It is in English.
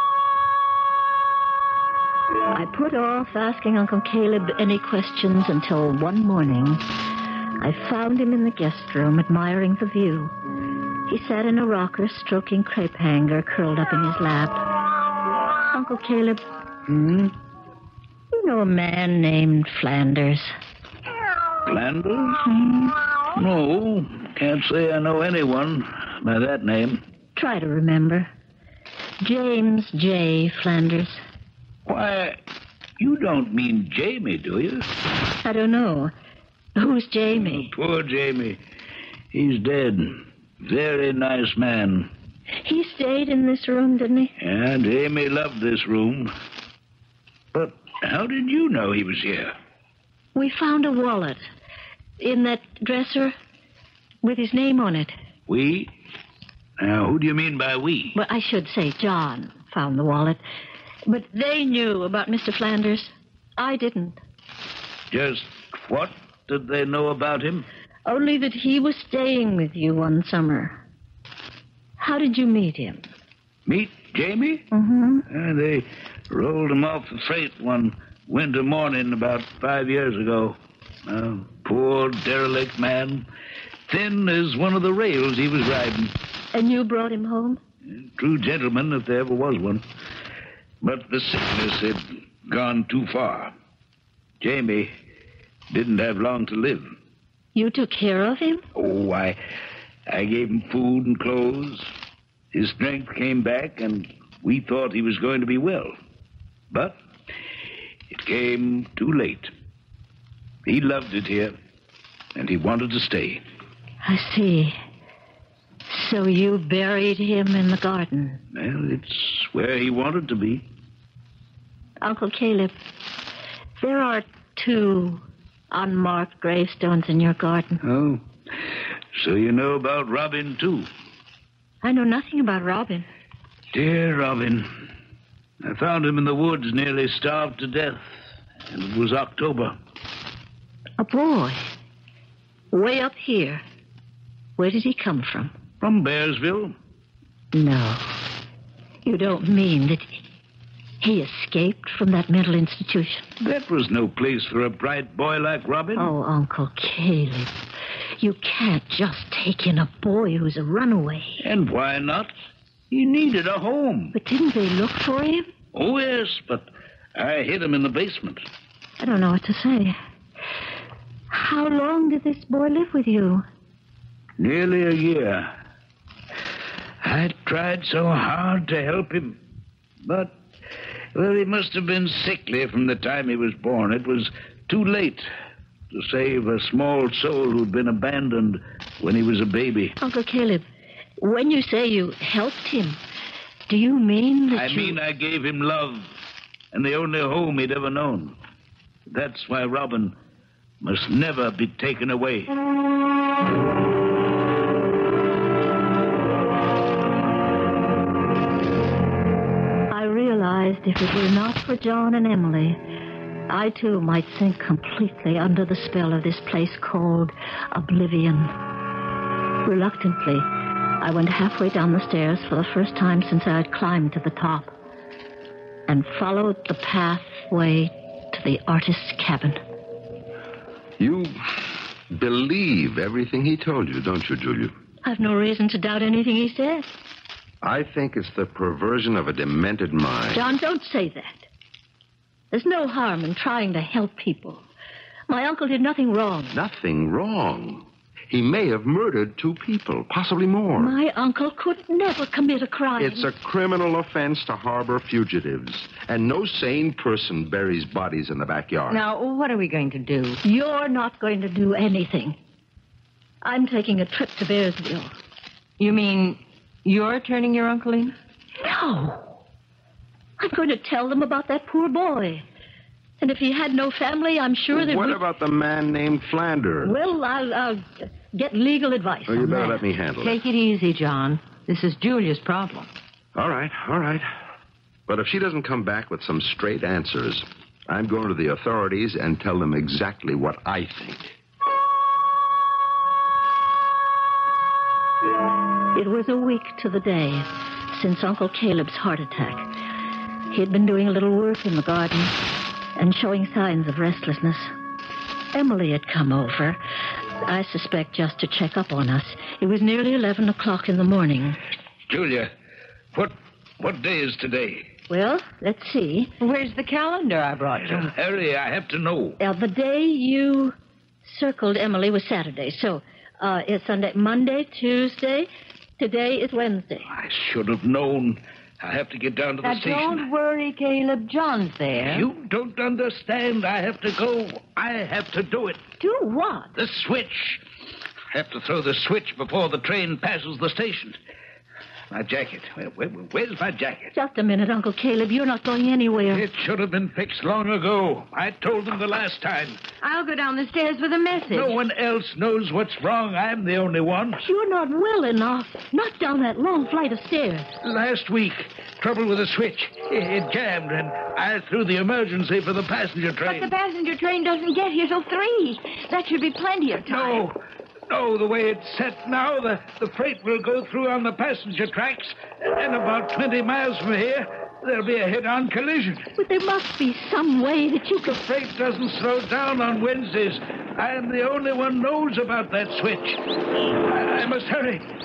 I put off asking Uncle Caleb any questions until one morning I found him in the guest room admiring the view. He sat in a rocker stroking crepe hanger curled up in his lap. Uncle Caleb, Hmm? you know a man named Flanders. Flanders? No, can't say I know anyone by that name. Try to remember. James J. Flanders. Why, you don't mean Jamie, do you? I don't know. Who's Jamie? Oh, poor Jamie. He's dead. Very nice man. He stayed in this room, didn't he? Yeah, Jamie loved this room. But how did you know he was here? We found a wallet in that dresser with his name on it. We? Now, who do you mean by we? Well, I should say John found the wallet. But they knew about Mr. Flanders. I didn't. Just what did they know about him? Only that he was staying with you one summer. How did you meet him? Meet Jamie? Mm-hmm. Uh, they rolled him off the freight one winter morning about five years ago. A poor derelict man, thin as one of the rails he was riding. And you brought him home? True gentleman, if there ever was one. But the sickness had gone too far. Jamie didn't have long to live. You took care of him? Oh, I, I gave him food and clothes. His strength came back, and we thought he was going to be well. But it came too late. He loved it here, and he wanted to stay. I see. So you buried him in the garden. Well, it's where he wanted to be. Uncle Caleb, there are two unmarked gravestones in your garden. Oh, so you know about Robin, too. I know nothing about Robin. Dear Robin. I found him in the woods, nearly starved to death. And it was October. A boy. Way up here. Where did he come from? From Bearsville. No. You don't mean that he escaped from that mental institution? That was no place for a bright boy like Robin. Oh, Uncle Caleb. You can't just take in a boy who's a runaway. And why not? He needed a home. But didn't they look for him? Oh, yes, but I hid him in the basement. I don't know what to say. How long did this boy live with you? Nearly a year. I tried so hard to help him, but, well, he must have been sickly from the time he was born. It was too late to save a small soul who'd been abandoned when he was a baby. Uncle Caleb, when you say you helped him, do you mean that I you... mean, I gave him love and the only home he'd ever known. That's why Robin must never be taken away. I realized if it were not for John and Emily, I too might sink completely under the spell of this place called Oblivion. Reluctantly, I went halfway down the stairs for the first time since I had climbed to the top and followed the pathway to the artist's cabin. You believe everything he told you, don't you, Julia? I've no reason to doubt anything he says. I think it's the perversion of a demented mind. John, don't say that. There's no harm in trying to help people. My uncle did nothing wrong. Nothing wrong. He may have murdered two people, possibly more. My uncle could never commit a crime. It's a criminal offense to harbor fugitives, and no sane person buries bodies in the backyard. Now, what are we going to do? You're not going to do anything. I'm taking a trip to Bearsville. You mean you're turning your uncle in? No. I'm going to tell them about that poor boy. And if he had no family, I'm sure that. what we... about the man named Flander? Well, I'll, I'll get legal advice. Oh, you better that. let me handle it. Take it easy, John. This is Julia's problem. All right, all right. But if she doesn't come back with some straight answers, I'm going to the authorities and tell them exactly what I think. It was a week to the day since Uncle Caleb's heart attack. He had been doing a little work in the garden and showing signs of restlessness. Emily had come over, I suspect just to check up on us. It was nearly 11 o'clock in the morning. Julia, what what day is today? Well, let's see. Where's the calendar I brought you? Hurry, I have to know. Uh, the day you circled Emily was Saturday, so uh, it's Sunday, Monday, Tuesday. Today is Wednesday. I should have known. I have to get down to the Now, station. don't worry, Caleb. John's there. You don't understand. I have to go. I have to do it. Do what? The switch. I have to throw the switch before the train passes the station. My jacket. Where, where, where's my jacket? Just a minute, Uncle Caleb. You're not going anywhere. It should have been fixed long ago. I told them the last time. I'll go down the stairs with a message. No one else knows what's wrong. I'm the only one. You're not well enough. Not down that long flight of stairs. Last week, trouble with a switch. It, it jammed, and I threw the emergency for the passenger train. But the passenger train doesn't get here till three. That should be plenty of time. No, no, the way it's set now, the, the freight will go through on the passenger tracks, and about 20 miles from here, there'll be a head-on collision. But there must be some way that you The freight doesn't slow down on Wednesdays. I am the only one knows about that switch. I, I must hurry.